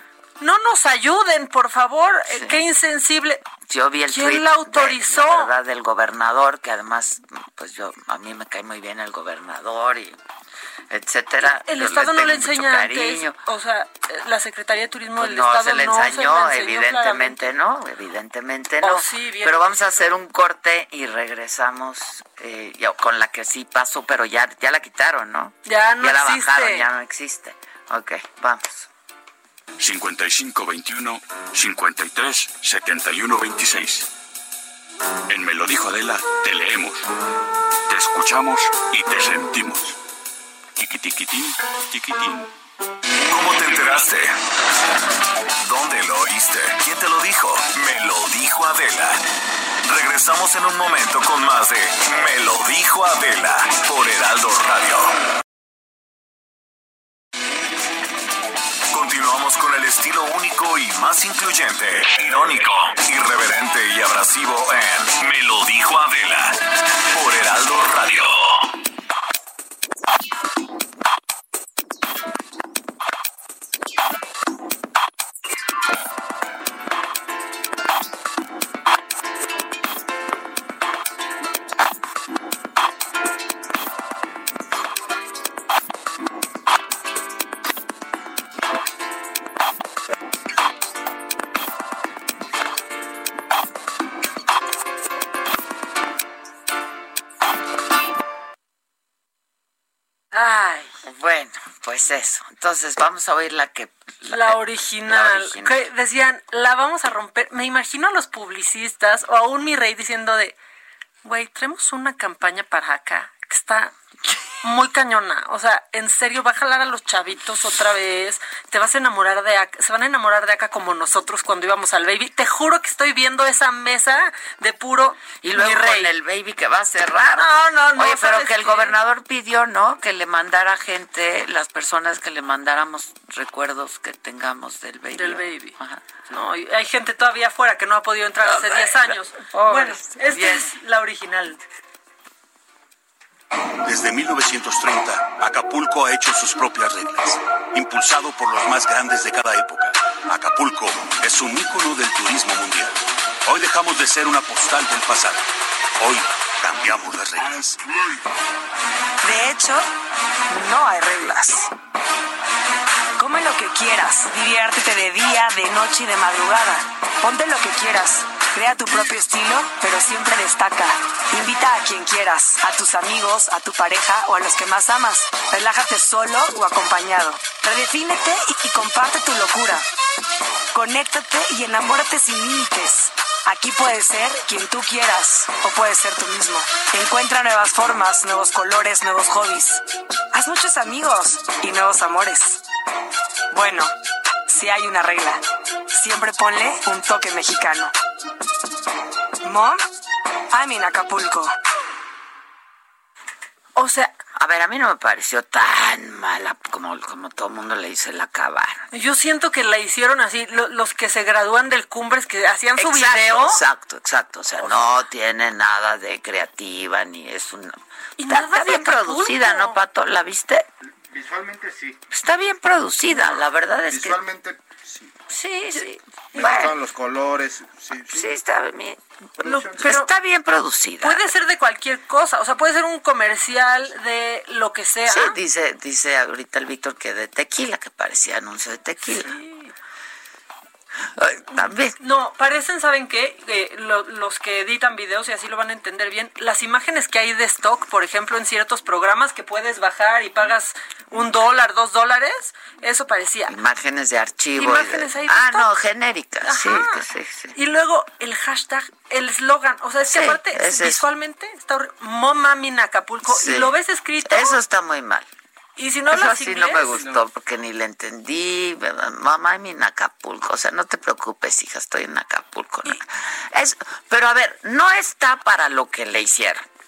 no nos ayuden, por favor, eh, qué insensible. Yo vi el ¿Quién tweet la autorizó? de- ¿verdad? del gobernador, que además, pues yo, a mí me cae muy bien el gobernador y etcétera. El Yo Estado no le tengo mucho enseña antes, o sea, la Secretaría de Turismo Pues del no Estado se le no enseñó, se le enseñó evidentemente no, evidentemente Oh, no. sí, bien pero vamos a hacer un corte y regresamos eh, ya- con la que sí pasó, pero ya, ya la quitaron, ¿no? Ya no la existe. bajaron, ya no existe. Ok, vamos. 5521 53 71 26. En Me lo dijo Adela, te leemos, te escuchamos y te sentimos. Tiquitiquitín, tiquitín. ¿Cómo te enteraste? ¿Dónde lo oíste? ¿Quién te lo dijo? Me lo dijo Adela. Regresamos en un momento con más de Me lo dijo Adela por Heraldo Radio. Continuamos con el estilo único y más incluyente, irónico, irreverente y abrasivo en Me lo dijo Adela por Heraldo Radio. Entonces vamos a oír la que... La original, La original. que decían, la vamos a romper. Me imagino a los publicistas o aún mi rey diciendo de, güey, traemos una campaña para acá que está muy cañona. O sea, en serio, va a jalar a los chavitos otra vez. Te vas a enamorar de acá. Se van a enamorar de acá como nosotros cuando íbamos al baby. Te juro que estoy viendo esa mesa de puro Y luego mi rey. con el baby que va a cerrar. No, no, no, Oye, pero ¿sabes que el qué? gobernador pidió, ¿no? Que le mandara gente, las personas que le mandáramos recuerdos que tengamos del baby. Del baby. Ajá. No, y hay gente todavía afuera que no ha podido entrar hace 10 años. Pobres. Bueno, esta es la original. Desde 1930, Acapulco ha hecho sus propias reglas, impulsado por los más grandes de cada época. Acapulco es un ícono del turismo mundial. Hoy dejamos de ser una postal del pasado. Hoy cambiamos las reglas. De hecho, no hay reglas. Come lo que quieras, diviértete de día, de noche y de madrugada. Ponte lo que quieras, crea tu propio estilo, pero siempre destaca. Invita a quien quieras, a tus amigos, a tu pareja o a los que más amas. Relájate solo o acompañado. Redefínete y, y comparte tu locura. Conéctate y enamórate sin límites. Aquí puedes ser quien tú quieras o puedes ser tú mismo. Encuentra nuevas formas, nuevos colores, nuevos hobbies. Haz muchos amigos y nuevos amores. Bueno, si hay una regla, siempre ponle un toque mexicano. Mom, I'm in Acapulco. O sea, A ver, a mí no me pareció tan mala como, como todo el mundo le dice la acabaron. yo siento que la hicieron así, lo- los que se gradúan del Cumbres, que hacían su Exacto, video. Exacto, exacto. O sea, no tiene nada de creativa ni es una. Y está, nada está de bien Acapulco. producida, ¿no, Pato? ¿La viste? Visualmente sí. Está bien producida, la verdad es Visualmente que. Sí, sí. me Bueno, gustaron los colores. Sí, sí. sí, está bien. Lo- pero está bien producida. puede ser de cualquier cosa, o sea, puede ser un comercial de lo que sea. Sí, dice, dice ahorita el Víctor que de tequila, que parecía anuncio de tequila. No, parecen, ¿saben qué? Eh, lo- los que editan videos y así lo van a entender bien. Las imágenes que hay de stock, por ejemplo, en ciertos programas que puedes bajar y pagas un dólar, dos dólares, eso parecía. Imágenes de archivo. de- Imágenes ahí de ah, stock. no, genéricas. Sí, sí, sí. Y luego el hashtag, el eslogan, o sea, es que Sí, aparte es eso. visualmente está horri- Momami en Acapulco Sí. y lo ves escrito. Eso está muy mal. Y si no Eso sí inglés, no me gustó porque ni le entendí. ¿verdad? Mamá, I'm in Acapulco. O sea, no te preocupes, hija, estoy en Acapulco. ¿no? Es, pero a ver, no está para lo que le hicieron.